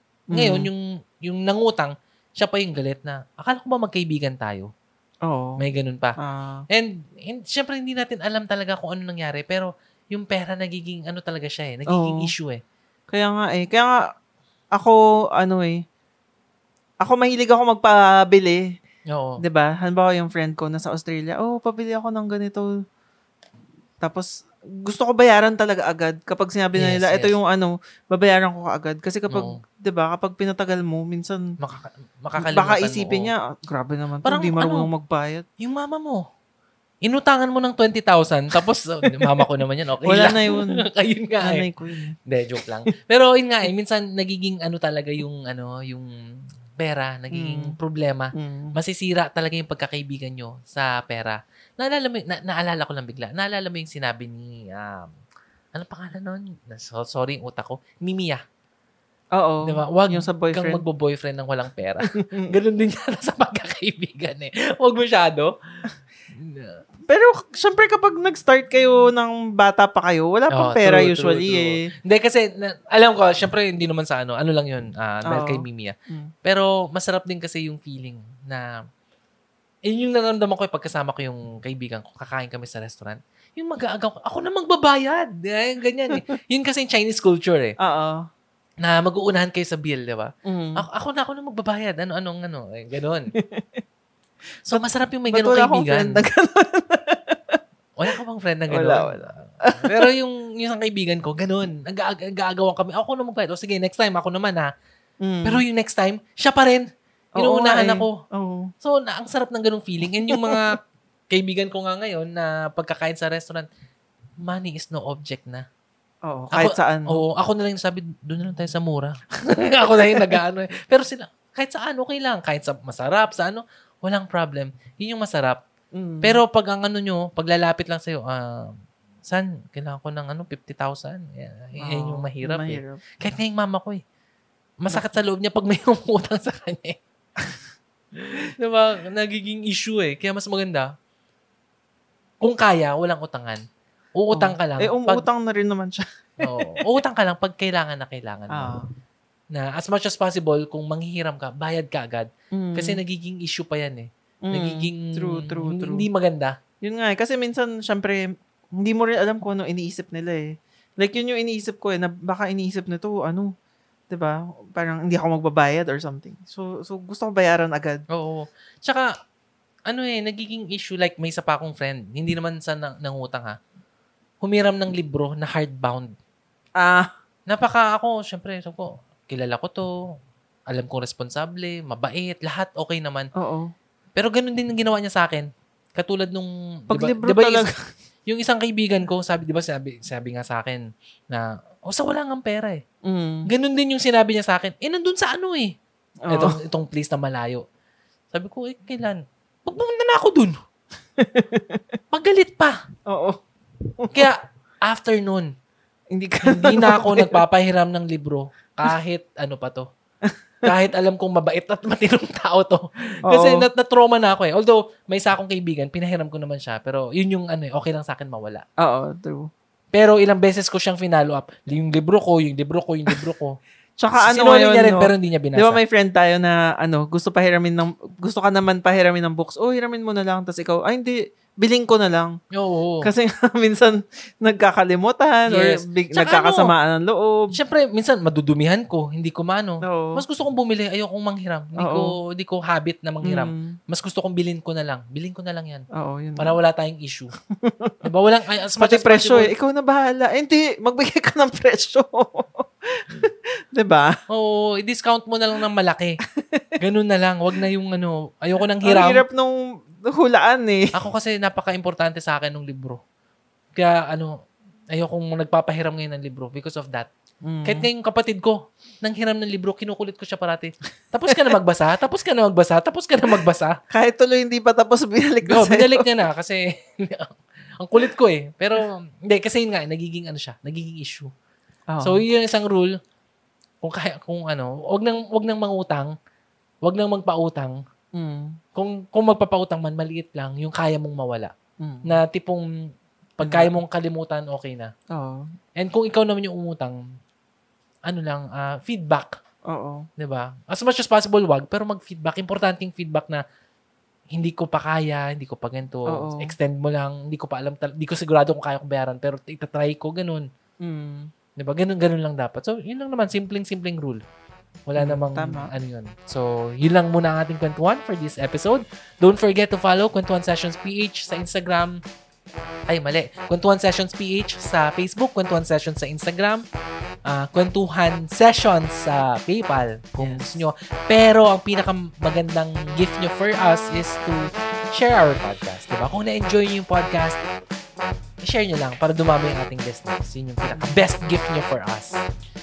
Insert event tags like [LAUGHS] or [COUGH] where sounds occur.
Ngayon, Mm. yung, yung nangutang, siya pa yung galit na, akala ko ba magkaibigan tayo? Oo. May ganun pa. Ah, And, and syempre, hindi natin alam talaga kung ano nangyari. Pero, yung pera nagiging ano talaga siya eh. Nagiging Oo. issue eh. kaya nga eh. Kaya nga, ako, ano eh, ako mahilig ako magpabili. Oo. 'Di ba? Halimbawa yung friend ko nasa Australia, oh, pabili ako ng ganito. Tapos gusto ko bayaran talaga agad kapag sinabi na Yes, nila, ito yes. yung ano, babayaran ko kaagad. Kasi kapag, Oo. 'di ba, kapag pinatagal mo, minsan Makaka- makakalimutan baka mo, isipin oo. niya, "Ah, grabe naman, Parang hindi marunong ano, magbayad. Yung mama mo, inutangan mo ng 20,000, tapos, oh, mama ko naman yan, okay Wala lang. na yun. [LAUGHS] Ayun nga eh. Nanay ko yun. Hindi, joke lang. Pero yun nga eh, minsan nagiging ano talaga yung, ano, yung pera, nagiging Mm. problema. Mm. Masisira talaga yung pagkakaibigan nyo sa pera. Naalala mo, na, naalala ko lang bigla, naalala mo yung sinabi ni, um, ano pangalan nun? So, sorry yung utak ko. Mimiya. Oo. Di ba? Wag yung sa kang boyfriend. magbo-boyfriend ng walang pera. [LAUGHS] Ganun din yan sa pagkakaibigan eh. Huwag masyado. [LAUGHS] Pero, syempre kapag nag-start kayo ng bata pa kayo, wala pang Oo, pera true, usually true, true. eh. Hindi kasi, na- alam ko, syempre hindi naman sa ano, ano lang yun, ah, dahil Oo. kay Mimiya. Mm. Pero masarap din kasi yung feeling na, yun yung naramdaman ko eh, pagkasama ko yung kaibigan ko, kakain kami sa restaurant, yung mag-aagaw ko, ako na magbabayad. Eh, ganyan eh. [LAUGHS] yun kasi yung Chinese culture eh, Oo. na mag-uunahan kayo sa bill, di ba? Mm. Ako, ako na ako na magbabayad. Ano, anong, ano, eh, ganun. [LAUGHS] so, masarap yung may Ba't wala akong kaibigan. friend na gano'n? [LAUGHS] Wala ka bang friend na gano'n? Wala, wala. Pero yung, yung isang kaibigan ko, ganun. Nag- Nag-aagawan kami. Ako na magbayad. O sige, next time, ako naman ha. Mm. Pero yung next time, siya pa rin. Inuunahan eh. ako. Oo. So, na, ang sarap ng ganung feeling. And yung mga [LAUGHS] kaibigan ko nga ngayon na pagkakain sa restaurant, money is no object na. Oo, kahit Ako- saan. Oo, ako na lang yung sabi, doon na lang tayo sa mura. [LAUGHS] ako na yung nag-ano eh. Pero sila, kahit saan, okay lang. Kahit sa masarap, sa ano, walang problem. Yun yung masarap. Mm. Pero pag ang ano nyo, pag lalapit lang sa'yo, ah, san, kailangan ko ng ano, 50,000. Yan, yan yung mahirap, eh. mahirap. Kahit nga yung mama ko eh. Masakit sa loob niya pag may [LAUGHS] umutang sa kanya eh. [LAUGHS] diba? Nagiging issue eh. Kaya mas maganda, kung kaya, walang utangan. Uutang ka lang. Eh, pag, umutang na rin naman siya. [LAUGHS] Oo, uutang ka lang pag kailangan na kailangan mo. Ah. Na as much as possible, kung manghihiram ka, bayad ka agad. Mm. Kasi nagiging issue pa yan eh. Mm. Nagiging True, true, hindi, true. hindi maganda. Yun nga eh. Kasi minsan, syempre, hindi mo rin alam kung ano iniisip nila eh. Like, yun yung iniisip ko eh, na baka iniisip nito, ano, 'di ba Parang hindi ako magbabayad or something. So, so gusto ko bayaran agad. Oo. Tsaka, ano eh, nagiging issue like may isa pa akong friend. Hindi naman sa nang, nangutang ha. Humiram ng libro na hardbound. Ah, Napaka ako, syempre, sabi ko, kilala ko to. Alam kong responsable, mabait, lahat okay naman. oo. Pero ganun din ang ginawa niya sa akin. Katulad nung... Pag diba- libro diba talaga. Yung isang kaibigan ko, sabi, di ba sabi, sabi nga sa akin na, o sa wala nga pera eh. Mm. Ganun din yung sinabi niya sa akin. Eh, nandun sa ano eh. Oo. Itong, itong place na malayo. Sabi ko, eh, kailan? Pag pumunta na ako dun. [LAUGHS] Paggalit pa. Oo. Kaya, afternoon, Hindi ka hindi na ako [LAUGHS] nagpapahiram ng libro kahit ano pa to. Kahit alam kong mabait at matinong tao to. Kasi nat na-trauma na ako eh. Although, may isa akong kaibigan, pinahiram ko naman siya. Pero yun yung ano eh, okay lang sa akin mawala. Oo, true. Pero ilang beses ko siyang finalo up. Yung libro ko, yung libro ko, yung libro ko. [LAUGHS] Tsaka ano Sinuli ngayon, niya rin, no? pero hindi niya binasa. Di ba may friend tayo na ano, gusto pahiramin ng gusto ka naman pahiramin ng books. Oh, hiramin mo na lang tas ikaw, ay hindi, biling ko na lang. Oo. Kasi nga, [LAUGHS] minsan nagkakalimutan Yes. or big, Tsaka nagkakasamaan ng loob. Siyempre, minsan madudumihan ko, hindi ko mano. Oo. Mas gusto kong bumili, ayokong manghiram. Hindi ko Oo. hindi ko habit na manghiram. Mm. Mas gusto kong bilhin ko na lang. Bilhin ko na lang 'yan. Oo, yun. Para wala tayong issue. diba? Walang ay, as much Pati as presyo eh. Ikaw na bahala. Eh, hindi, magbigay ka ng presyo. [LAUGHS] 'Di ba? Oo, i-discount mo na lang ng malaki. Ganun na lang. Wag na yung ano, ayoko nang Ang hiram. hirap nung hulaan eh. Ako kasi napaka-importante sa akin ng libro. Kaya ano, ayokong nagpapahiram ngayon ng libro because of that. Mm. Kahit ngayong kapatid ko, nang hiram ng libro, kinukulit ko siya parati. Tapos ka na magbasa, tapos ka na magbasa, tapos ka na magbasa. [LAUGHS] Kahit tuloy hindi pa tapos, binalik No, na sa'yo. binalik niya na kasi [LAUGHS] ang kulit ko eh. Pero hindi kasi yun nga, nagiging ano siya, nagiging issue. Oo. So yun yung isang rule. Kung kaya kung ano, wag nang wag nang mangutang, wag nang magpautang. Mm. Kung kung magpapautang man maliit lang, yung kaya mong mawala. Mm. Na tipong pag kaya mong kalimutan, okay na. Oo. And kung ikaw naman yung umutang, ano lang, ah, feedback, Oo. 'di ba? As much as possible wag, pero mag-feedback, importanteng feedback na hindi ko pa kaya, hindi ko pa ganito, Oo. extend mo lang, hindi ko pa alam, hindi ko sigurado kung kaya kong bayaran, pero itatry ko, ganun. Mm. 'Di ba? Ganun ganun lang dapat. So, yun lang naman simpleng simpleng rule. Wala Mm, namang tama. ano yun. So, yun lang muna ang ating kwentuhan for this episode. Don't forget to follow Kwentuhan Sessions PH sa Instagram. Ay, mali. Kwentuhan Sessions PH sa Facebook, Kwentuhan Sessions sa Instagram, ah, Kwentuhan Sessions sa PayPal kung Yes. gusto nyo. Pero ang pinakamagandang gift nyo for us is to share our podcast. Diba? Kung na-enjoy nyo yung podcast, i-share nyo lang para dumami yung ating listeners. Yun yung pinaka-best gift nyo for us.